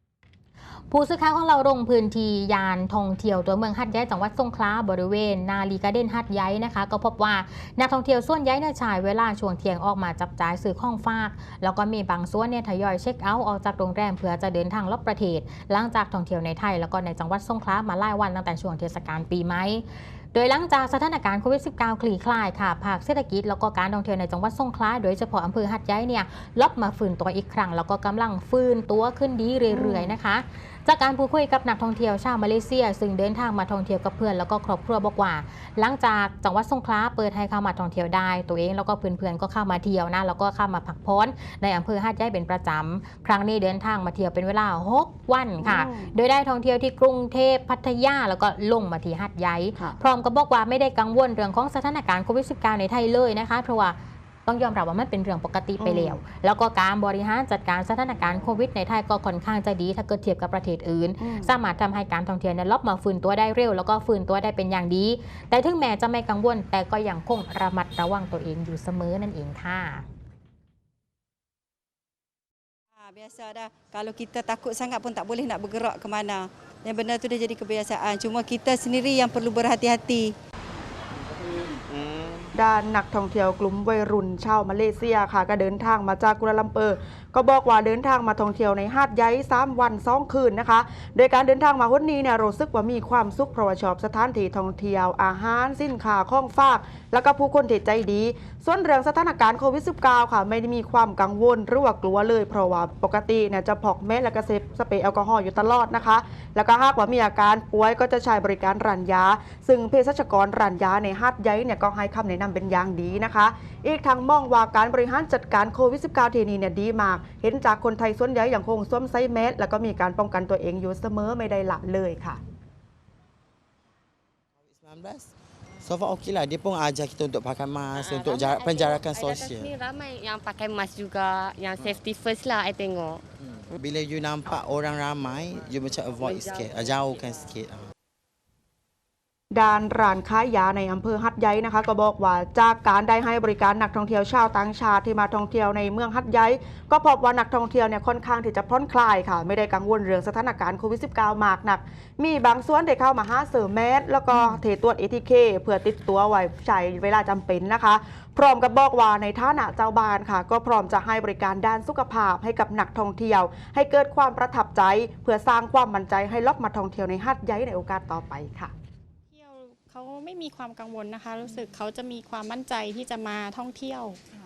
ผู้สื่อข่าวของเราลงพื้นที่ยานท่องเที่ยวตัวเมืองฮัดย้ายจังหวัดสงขลาบริเวณ นาลีกาเดนฮัดย้ายนะคะ ก็พบว่านักท่องเที่ยวส่วนใหญ่เนี่ยชายเวลาช่วงเที่ยงออกมาจับจ่ายซื้อของฝาก แล้วก็มีบางส่วนเนี่ยทยอยเช็คเอาท์ออกจากโรงแรมเพื่อจะเดินทางลบประเทศ หลังจากท่องเที่ยวในไทยแล้วก็ในจังหวัดสงขลามาหลายวันตั้งแต่ช่วงเทศกาลปีใหม่โดยหลังจากสถานการณ์โควิด -19 คลี่คลายค่ะ ภาคเศรษฐกิจแล้วก็การท่องเที่ยวในจังหวัดสงขลาโดยเฉพาะอำเภอหัดใหญ่เนี่ยลบมาฟื้นตัวอีกครั้ง แล้วก็กำลังฟื้นตัวขึ้นดีเรื่อยๆนะคะ จากการพูดคุยกับนักท่องเที่ยวชาวมาเลเซีย ซึ่งเดินทางมาท่องเที่ยวกับเพื่อนแล้วก็ครอบครัวบอกว่า หลังจากจังหวัดสงขลาเปิดให้เข้ามาท่องเที่ยวได้ ตัวเองแล้วก็เพื่อนๆก็เข้ามาเที่ยวนะแล้วก็เข้ามาพักผ่อนในอำเภอหัดใหญ่เป็นประจำครั้งนี้เดินทางมาเที่ยวเป็นเวลา 6 วันค่ะอืมโดยได้ท่องเที่ยวที่กรุงเทพพัทยาแล้วก็ลงมาที่หัดใหญ่ค่ะพร้อมกับบอกว่าไม่ได้กังวลเรื่องของสถานการณ์โควิด -19 ในไทยเลยนะคะเพราะว่า ต้องยอมรับว่ามันเป็นเรื่องปกติไปแล้ว แล้วก็การบริหารจัดการสถานการณ์โควิดในไทยก็ค่อนข้างจะดี ถ้าเกิดเทียบกับประเทศอื่นอืมสามารถทำให้การท่องเที่ยวเนี่ยลบมาฟื้นตัวได้เร็ว แล้วก็ฟื้นตัวได้เป็นอย่างดี แต่ถึงแม้จะไม่กังวล แต่ก็ยังคงระมัดระวังตัวเองอยู่เสมอนั่นเองค่ะ Ha, biasa dah. Kalau kita takut sangat pun tak boleh nak bergerak ke mana. Yang benar tu dah jadi kebiasaan. Cuma kita sendiri yang perlu berhati-hati. ด้านนักท่องเที่ยวกลุ่มวัยรุ่นชาวมาเลเซียค่ะ ก็เดินทางมาจากกัวลาลัมเปอร์ ก็บอกว่าเดินทางมาท่องเที่ยวในหาดใหญ่3วัน2คืนนะคะ โดยการเดินทางมาวันนี้เนี่ยรู้สึกว่ามีความสุขเพราะว่าชอบสถานที่ท่องเที่ยวอาหารสินค้าของฝาก แล้วก็ผู้คนที่ใจดี ส่วนเรื่องสถานการณ์โควิด -19 ค่ะ ไม่ได้มีความกังวลหรือว่ากลัวเลย เพราะว่าปกติเนี่ยจะพกแมสและก็เซฟสเปรย์แอลกอฮอล์อยู่ตลอดนะคะ แล้วก็หากว่ามีอาการป่วยก็จะใช้บริการรันยา ซึ่งเภสัชกรรันยาในฮัดใหญ่เนี่ยก็ให้คำแนะนำเป็นอย่างดีนะคะ อีกทั้งมองว่าการบริหารจัดการโควิด -19 ทีนี้เนี่ยดีมาก เห็นจากคนไทยส่วนใหญ่อย่างคงสวมไซแมสแล้วก็มีการป้องกันตัวเองอยู่เสมอไม่ได้ละเลยค่ะ19 So far okey lah Dia pun ajar kita untuk pakai mask Untuk jarak, penjarakan Ni sosial ramai yang pakai mask juga, yang safety first lah I tengok. hmm. Bila you nampak orang ramai You macam avoid sikit ah, Jauhkan sikit ah. ด้านร้านค้ายาในอำเภอฮัดใหญ่นะคะ ก็บอกว่าจากการได้ให้บริการนักท่องเที่ยวชาวต่างชาติที่มาท่องเที่ยวในเมืองฮัดใหญ่ก็พบว่านักท่องเที่ยวเนี่ยค่อนข้างที่จะผ่อนคลายค่ะ ไม่ได้กังวลเรื่องสถานการณ์โควิด -19 มากหนัก มีบางส่วนได้เข้ามาหาเสริมแมสแล้วก็เทตรวจเอทีเคเพื่อติดตัวไว้ใช้เวลาจำเป็นนะคะ พร้อมกับบอกว่าในฐานะเจ้าบ้านค่ะ ก็พร้อมจะให้บริการด้านสุขภาพให้กับนักท่องเที่ยว ให้เกิดความประทับใจ เพื่อสร้างความมั่นใจให้ล็อกมาท่องเที่ยวในฮัดใหญ่ในโอกาสต่อไปค่ะ เขาไม่มีความกังวลนะคะ รู้สึกเขาจะมีความมั่นใจที่จะมาท่องเที่ยว